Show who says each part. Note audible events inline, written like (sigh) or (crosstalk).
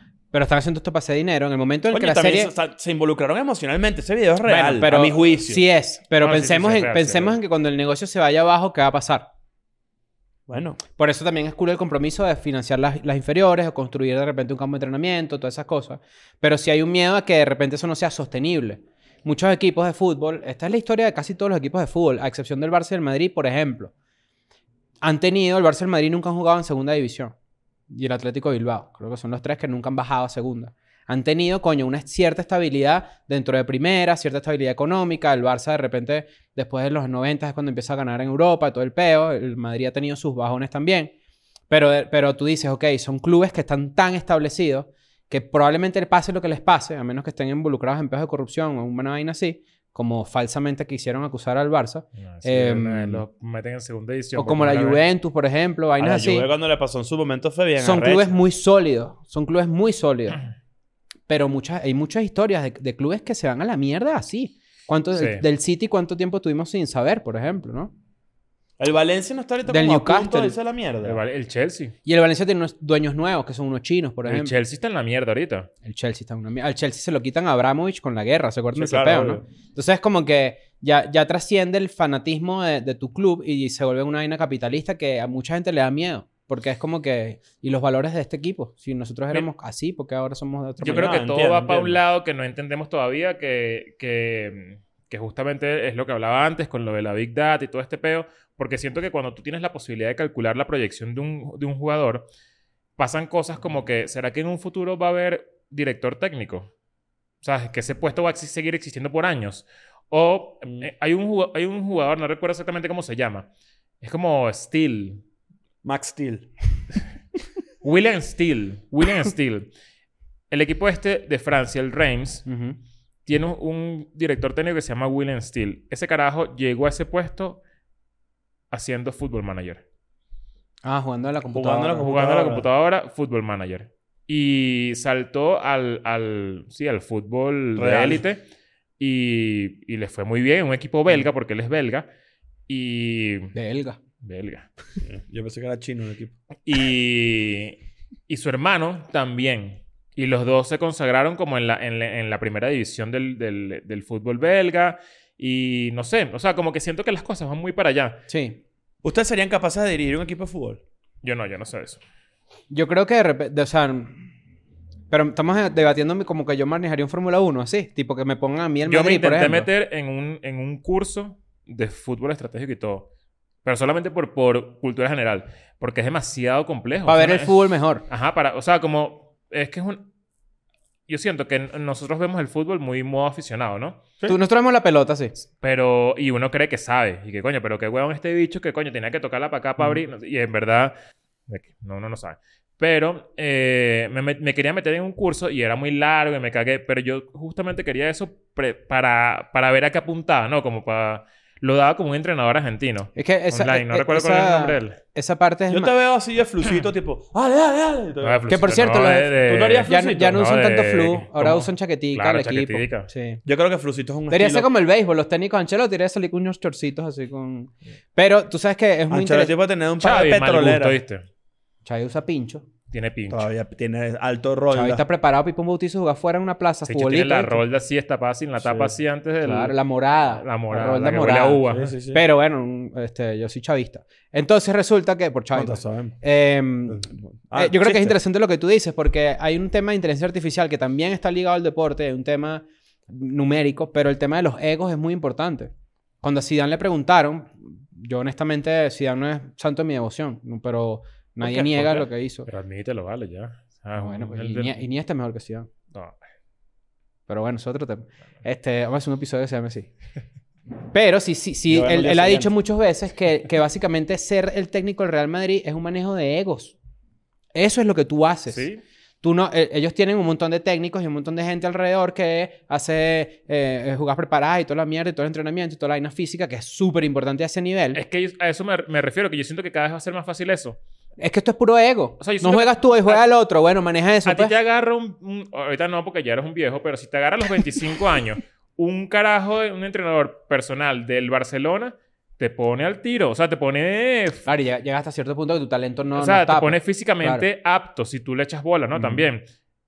Speaker 1: Pero están haciendo esto para hacer dinero. En el momento en el
Speaker 2: Coño,
Speaker 1: que la
Speaker 2: también
Speaker 1: serie...
Speaker 2: se, o sea, se involucraron emocionalmente. Ese video es real,
Speaker 1: Bueno, pero
Speaker 2: a mi juicio.
Speaker 1: Sí es, pero
Speaker 3: No, sí, sí,
Speaker 1: pensemos,
Speaker 3: sí,
Speaker 1: en,
Speaker 3: real, sí,
Speaker 1: pensemos
Speaker 3: real.
Speaker 1: en que cuando el negocio se vaya abajo, ¿qué va a pasar?
Speaker 2: Bueno,
Speaker 1: Por eso también es cool el compromiso de financiar las, las inferiores o construir de repente un campo de entrenamiento, todas esas cosas. Pero si hay un miedo a que de repente eso no sea sostenible. Muchos equipos de fútbol, esta es la historia de casi todos los equipos de fútbol, a excepción del Barça y del Madrid, por ejemplo. Han tenido, el Barça y el Madrid nunca han jugado en segunda división. Y el Atlético de Bilbao, creo que son los tres que nunca han bajado a segunda. Han tenido, coño, una cierta estabilidad dentro de primera, cierta estabilidad económica. El Barça de repente Después de los 90 es cuando empieza a ganar en Europa, todo el peo. El Madrid ha tenido sus bajones también. Pero, pero tú dices, ok, son clubes que están tan establecidos que probablemente les pase lo que les pase, a menos que estén involucrados en peos de corrupción o una vaina así, como falsamente quisieron acusar al Barça.
Speaker 3: No, sí,
Speaker 1: Em,
Speaker 3: eh, los meten en segunda edición.
Speaker 1: o como la Juventus, por ejemplo,
Speaker 2: a
Speaker 1: vainas
Speaker 2: la
Speaker 1: así.
Speaker 2: Juve cuando le pasó en su momento fue bien
Speaker 1: Son
Speaker 2: arrecha.
Speaker 1: clubes muy sólidos, son clubes muy
Speaker 2: (clears throat)
Speaker 1: sólidos. Pero muchas, hay muchas historias de, de clubes que se van a la mierda así. ¿Cuánto,
Speaker 3: Sí.
Speaker 1: Del City, ¿cuánto tiempo tuvimos sin saber, por ejemplo, no?
Speaker 2: El Valencia no está ahorita
Speaker 1: Del
Speaker 2: como a punto
Speaker 1: Newcastle.
Speaker 2: de irse a la mierda.
Speaker 3: El, el Chelsea.
Speaker 1: Y el Valencia tiene unos dueños nuevos, que son unos chinos, por
Speaker 3: El
Speaker 1: ejemplo.
Speaker 3: Chelsea está en la mierda ahorita.
Speaker 1: El Chelsea está en una mierda. Al Chelsea se lo quitan a Abramovich con la guerra, se acuerdan
Speaker 2: Sí,
Speaker 1: de ese
Speaker 2: claro,
Speaker 1: peo, ¿no?
Speaker 2: obvio.
Speaker 1: Entonces es como que ya, ya trasciende el fanatismo de, de tu club y se vuelve una vaina capitalista que a mucha gente le da miedo. Porque es como que... ¿Y los valores de este equipo? Si nosotros éramos así, porque ahora somos de otra
Speaker 3: Yo
Speaker 1: manera?
Speaker 3: creo
Speaker 2: Ah,
Speaker 3: que todo
Speaker 2: entiendo,
Speaker 3: va para un
Speaker 2: entiendo.
Speaker 3: lado que no entendemos todavía, que, que, mm, que justamente es lo que hablaba antes con lo de la Big Data y todo este peo, porque siento que cuando tú tienes la posibilidad de calcular la proyección de un, de un jugador, pasan cosas como que, ¿será que en un futuro va a haber director técnico? O sea, que ese puesto va a exi- seguir existiendo por años. O eh, hay, un, jug- hay un jugador, no recuerdo exactamente cómo se llama, es como Steel,
Speaker 2: Max Steel.
Speaker 3: William Steele, William Steele. El equipo este de Francia, el Reims,
Speaker 1: Ujú.
Speaker 3: tiene un, un director técnico que se llama William Steele. Ese carajo llegó a ese puesto haciendo fútbol manager.
Speaker 1: Ah, jugando a la computadora.
Speaker 2: a la compu-
Speaker 3: Jugando a la
Speaker 2: Computadora.
Speaker 3: computadora, fútbol manager. Y saltó al, al, sí, al fútbol de
Speaker 2: Real.
Speaker 3: élite. Y, y le fue muy bien. Un equipo belga, porque él es belga. Y...
Speaker 1: Belga.
Speaker 3: Belga.
Speaker 2: Eh, Yo pensé que era chino el equipo.
Speaker 3: Y, y su hermano también. Y los dos se consagraron como en la, en la, en la primera división del, del, del fútbol belga. Y no sé, o sea, como que siento que las cosas van muy para allá.
Speaker 1: Sí.
Speaker 2: ¿Ustedes serían capaces de dirigir un equipo de fútbol?
Speaker 3: Yo no, yo no sé eso.
Speaker 1: Yo creo que de repente, o sea, pero estamos eh, debatiendo como que yo manejaría un Fórmula 1, así, tipo que me pongan a mí el
Speaker 3: yo me
Speaker 1: Madrid, por
Speaker 3: intenté
Speaker 1: ejemplo.
Speaker 3: meter en un, en un curso de fútbol estratégico y todo. Pero solamente por, por cultura general. Porque es demasiado
Speaker 1: (laughs)
Speaker 3: complejo.
Speaker 1: Para
Speaker 3: O sea,
Speaker 1: ver el
Speaker 3: es-
Speaker 1: fútbol mejor.
Speaker 3: Ajá, para, o sea, como es que es un... Yo siento que n- nosotros vemos el fútbol muy modo aficionado, ¿no?
Speaker 1: Tú, nosotros vemos la pelota, sí.
Speaker 3: Pero, y uno cree que sabe. Y que coño, pero qué huevón este bicho que coño tenía que tocarla para acá para abrir. No sé, Y en verdad, no, uno no sabe. Pero eh, me, me- me quería meter en un curso y era muy largo y me cagué. Pero yo justamente quería eso pre- para, para ver a qué apuntaba, ¿no? Como para. Lo daba como un entrenador argentino.
Speaker 1: Es que esa,
Speaker 3: online, no
Speaker 1: e- e-
Speaker 3: recuerdo cuál
Speaker 1: esa-
Speaker 3: era el nombre de él.
Speaker 1: Esa parte es
Speaker 2: Yo
Speaker 1: más-
Speaker 2: te veo así
Speaker 1: (clears throat)
Speaker 2: de flucito, tipo, dale, dale, dale. Y te-
Speaker 3: No, de
Speaker 1: Que por
Speaker 3: Flucito,
Speaker 1: cierto,
Speaker 3: no,
Speaker 1: los-
Speaker 3: de- de-
Speaker 2: tú no harías
Speaker 1: ya, no- ya no
Speaker 3: No,
Speaker 1: usan
Speaker 3: de-
Speaker 1: tanto flu, ahora
Speaker 3: ¿cómo?
Speaker 1: usan chaquetica
Speaker 3: Claro,
Speaker 1: el equipo.
Speaker 3: chaquetica.
Speaker 1: Sí.
Speaker 2: Yo creo que flucito es un
Speaker 1: Debería ser
Speaker 2: estilo...
Speaker 1: como el béisbol, los técnicos Ancelotti debería salir con unos chorcitos así con. Pero tú sabes que es muy
Speaker 2: Ancelotti
Speaker 1: interesante.
Speaker 2: puede tener un par
Speaker 3: Chavi,
Speaker 2: de
Speaker 3: mal gusto,
Speaker 2: petroleras.
Speaker 3: ¿viste?
Speaker 1: Chay usa pincho.
Speaker 3: tiene pincho.
Speaker 2: Todavía tiene alto rol.
Speaker 1: Xavi está preparado para ir para un bautizo jugar fuera en una plaza
Speaker 3: Sí,
Speaker 1: futbolista.
Speaker 3: tiene la
Speaker 1: ¿viste?
Speaker 3: rolda así destapada, sin la tapa así antes de
Speaker 1: Claro, la morada.
Speaker 3: la morada,
Speaker 1: rolda
Speaker 3: la que huele a
Speaker 1: morada.
Speaker 3: uva.
Speaker 1: Pero bueno, un- este, yo soy chavista. Entonces resulta que, por chavista. em,
Speaker 2: Ah,
Speaker 1: Eh, yo creo que es interesante lo que tú dices, porque hay un tema de inteligencia artificial que también está ligado al deporte, hay un tema numérico, pero el tema de los egos es muy importante. Cuando a Zidane le preguntaron, yo honestamente, Zidane no es santo de mi devoción, no- pero nadie
Speaker 3: qué?
Speaker 1: niega
Speaker 3: ¿Por qué?
Speaker 1: lo que hizo.
Speaker 3: Pero admítelo, vale, ya. Ah,
Speaker 1: bueno, pues,
Speaker 3: el-
Speaker 1: Inie- Iniesta es mejor que Zidane.
Speaker 3: no.
Speaker 1: Pero bueno, es otro tema. Este, vamos a hacer un episodio que se llame así. Pero sí, sí, sí,
Speaker 2: Lo vemos
Speaker 1: él,
Speaker 2: día
Speaker 1: él ha
Speaker 2: siguiente.
Speaker 1: dicho muchas veces que, que básicamente ser el técnico del Real Madrid es un manejo de egos. Eso es lo que tú haces.
Speaker 3: ¿Sí?
Speaker 1: Tú no, e- ellos tienen un montón de técnicos y un montón de gente alrededor que hace eh, jugadas preparadas y toda la mierda y todo el entrenamiento y toda la vaina física que es súper importante a ese nivel.
Speaker 3: Es
Speaker 1: Es,
Speaker 3: que a eso me, me refiero, que yo siento que cada vez va a ser más fácil eso.
Speaker 1: que esto es puro ego.
Speaker 3: O sea, yo
Speaker 1: no
Speaker 3: siento
Speaker 1: juegas tú y juega
Speaker 3: a-
Speaker 1: el otro. Bueno, maneja eso.
Speaker 3: A ti
Speaker 1: pues.
Speaker 3: te agarra un, un- Ahorita no, porque ya eres un viejo, pero si te agarra a los 25 años un carajo, de- un entrenador personal del Barcelona, te pone al tiro. O sea, te pone...
Speaker 1: Claro, y llega, llega hasta cierto punto que tu talento no,
Speaker 3: o sea,
Speaker 1: no
Speaker 3: te
Speaker 1: tapa.
Speaker 3: pone físicamente apto si tú le echas bola, ¿no?
Speaker 1: Ujú.
Speaker 3: También.